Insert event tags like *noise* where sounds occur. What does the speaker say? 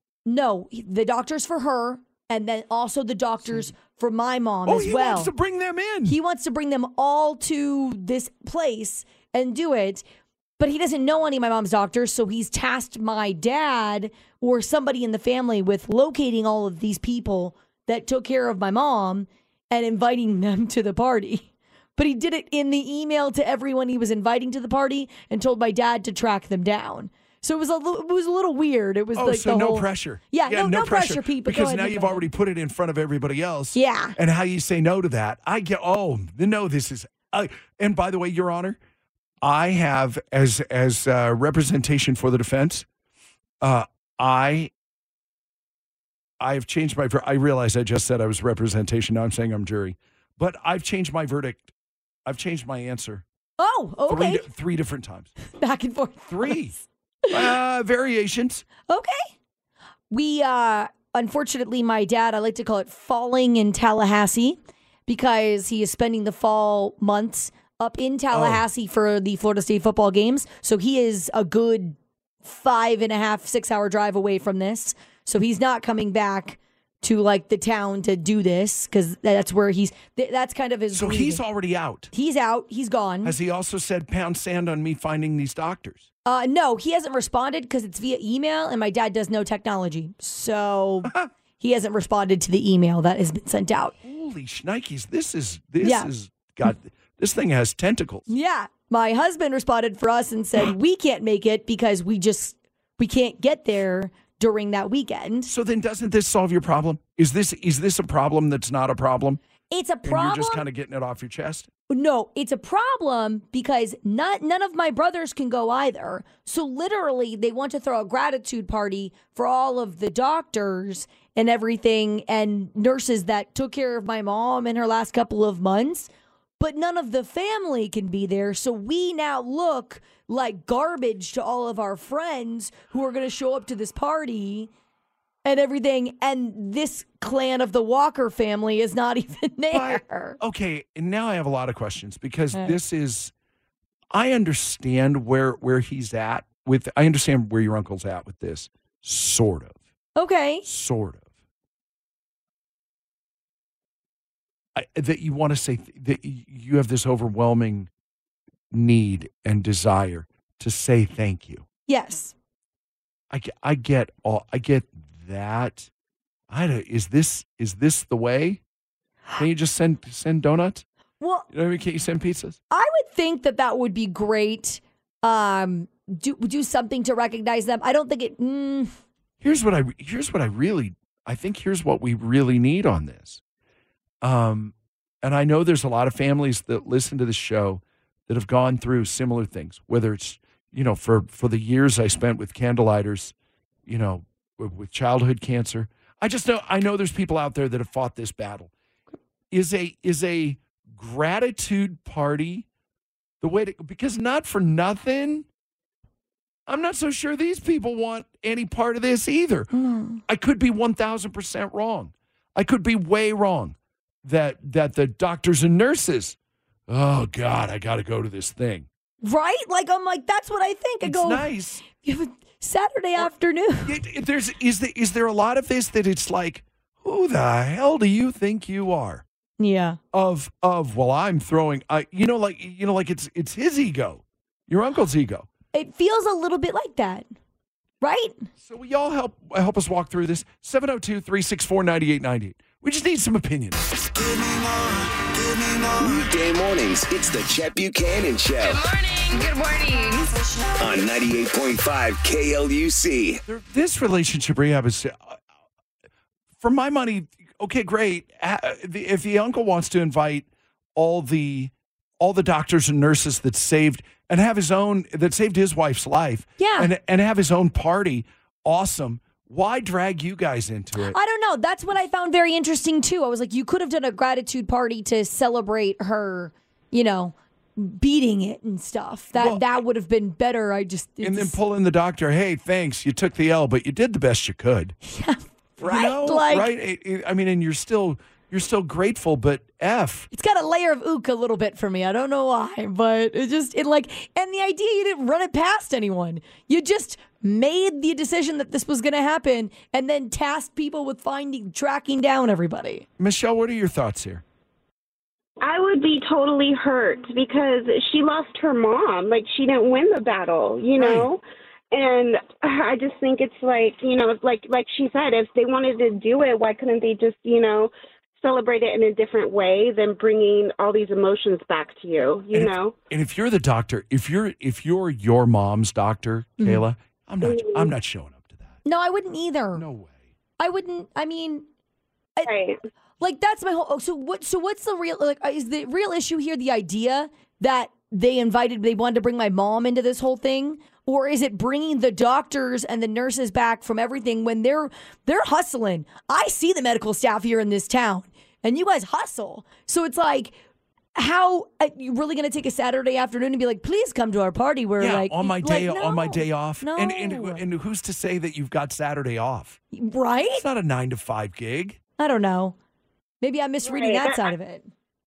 no, he- the doctors for her, and then also the doctors for my mom Oh, Um, as he well. wants to bring them in. He wants to bring them all to this place and do it. But he doesn't know any of my mom's doctors, so he's tasked my dad or somebody in the family with locating all of these people that took care of my mom and inviting them to the party. *laughs* But he did it in the email to everyone he was inviting to the party and told my dad to track them down. So it was a little, it was a little weird. It was oh, like so the no whole- pressure. Yeah, no, no, pressure, Pete. but go Because ahead, now you you've go. already put it in front of everybody else. Yeah. And how you say no to that? I get. Oh, no, this is. I and by the way, Your Honor, I have as as uh, representation for the defense. Uh, I. I've changed my. ver- I realize I just said I was representation. Now I'm saying I'm jury, but I've changed my verdict. I've changed my answer. Oh, okay. Three, di- three different times. *laughs* Back and forth. *laughs* Three uh, variations. Okay. We uh unfortunately my dad, I like to call it falling in Tallahassee because he is spending the fall months up Oh. in Tallahassee for the Florida State football games. So he is a good five and a half, six hour drive away from this. So he's not coming back to like the town to do this because that's where he's th- that's kind of his So he's leaving. already out. he's out he's gone Has he also said pound sand on me finding these doctors? Uh, no, he hasn't responded because it's via email, and my dad does know technology, *laughs* so he hasn't responded to the email that has been sent out. Holy shnikes! This is this Yeah. Mm-hmm. is got this thing has tentacles. Yeah, my husband responded for us and *gasps* said we can't make it because we just we can't get there during that weekend. So then, doesn't this solve your problem? Is this is this a problem that's not a problem? It's a And you're problem. just kind of getting it off your chest. No, it's a problem because not none of my brothers can go either. So literally, they want to throw a gratitude party for all of the doctors and everything and nurses that took care of my mom in her last couple of months, but none of the family can be there. So we now look like garbage to all of our friends who are going to show up to this party and everything and this clan of the Walker family is not *laughs* even there. Okay, and now I have a lot of questions because Right. this is I understand where where he's at with. I understand where your uncle's at with this, sort of. Okay. Sort of. I, that you want to say th- that you have this overwhelming need and desire to say thank you. Yes. I, ge- I get all I get that. I don't, is this is this the way? Can you just send send donuts? Well, You know what I mean? Can't you send pizzas? I would think that that would be great. Um, do do something to recognize them. I don't think it. Mm, here's what I here's what I really I think here's what we really need on this. Um, and I know there's a lot of families that listen to the show that have gone through similar things. Whether it's you know for for the years I spent with candlelighters, you know, w- with childhood cancer. I just know I know there's people out there that have fought this battle. Is a is a gratitude party the way to because not for nothing. I'm not so sure these people want any part of this either. Hmm. I could be 1000% wrong. I could be way wrong that that the doctors and nurses oh god, I got to go to this thing. right? Like I'm like that's what I think. I It's go *laughs* nice. You have a Saturday afternoon. It- it- there's is the, is there a lot of this that it's like who the hell do you think you are? Yeah. Of of well I'm throwing I you know like you know like it's it's his ego. Your uncle's ego. It feels a little bit like that, right? So will y'all help uh, help us walk through this? 702-364-9898. We just need some opinions. Weekday mornings, it's the Chet Buchanan Show Good morning. on 98.5 KLUC. There- this relationship rehab is, uh, for my money, okay, great. Uh, the- If the uncle wants to invite all the all the doctors and nurses that saved and have his own that saved his wife's life, Yeah. and and have his own party, awesome. Why drag you guys into it? I don't know. That's what I found very interesting too. I was like, you could have done a gratitude party to celebrate her, you know, beating it and stuff. That that would have been better. I just and then it's- pull in the doctor. Hey, thanks. You took the L, but you did the best you *laughs* could. right, You know? like right? It- it- I mean, and you're still you're still grateful, but f. it's got a layer of ook a little bit for me. I don't know why, but it just it like and the idea you didn't run it past anyone. You just made the decision that this was going to happen, and then tasked people with finding tracking down everybody. Michelle, what are your thoughts here? I would be totally hurt because she lost her mom. Like she didn't win the battle, you know. And I just think it's like you know, like like she said, if they wanted to do it, why couldn't they just you know celebrate it in a different way than bringing all these emotions back to you? You And if- know. and if you're the doctor, if you're if you're your mom's doctor, Mhm. Kayla, I'm not Mm-hmm. I'm not showing up. No, I wouldn't either. No way. I wouldn't. I mean, I, like that's my whole. oh, So what? So what's the real? Like, uh, is the real issue here the idea that they invited, they wanted to bring my mom into this whole thing, or is it bringing the doctors and the nurses back from everything when they're they're hustling? I see the medical staff here in this town, and you guys hustle. So it's like. How are you really going to take a Saturday afternoon and be like, please come to our party? Where yeah, like on my like, day on my day off. no. And, and and who's to say that you've got Saturday off? Right? It's not a nine to five gig. I don't know. Maybe I'm misreading Right. that side of it.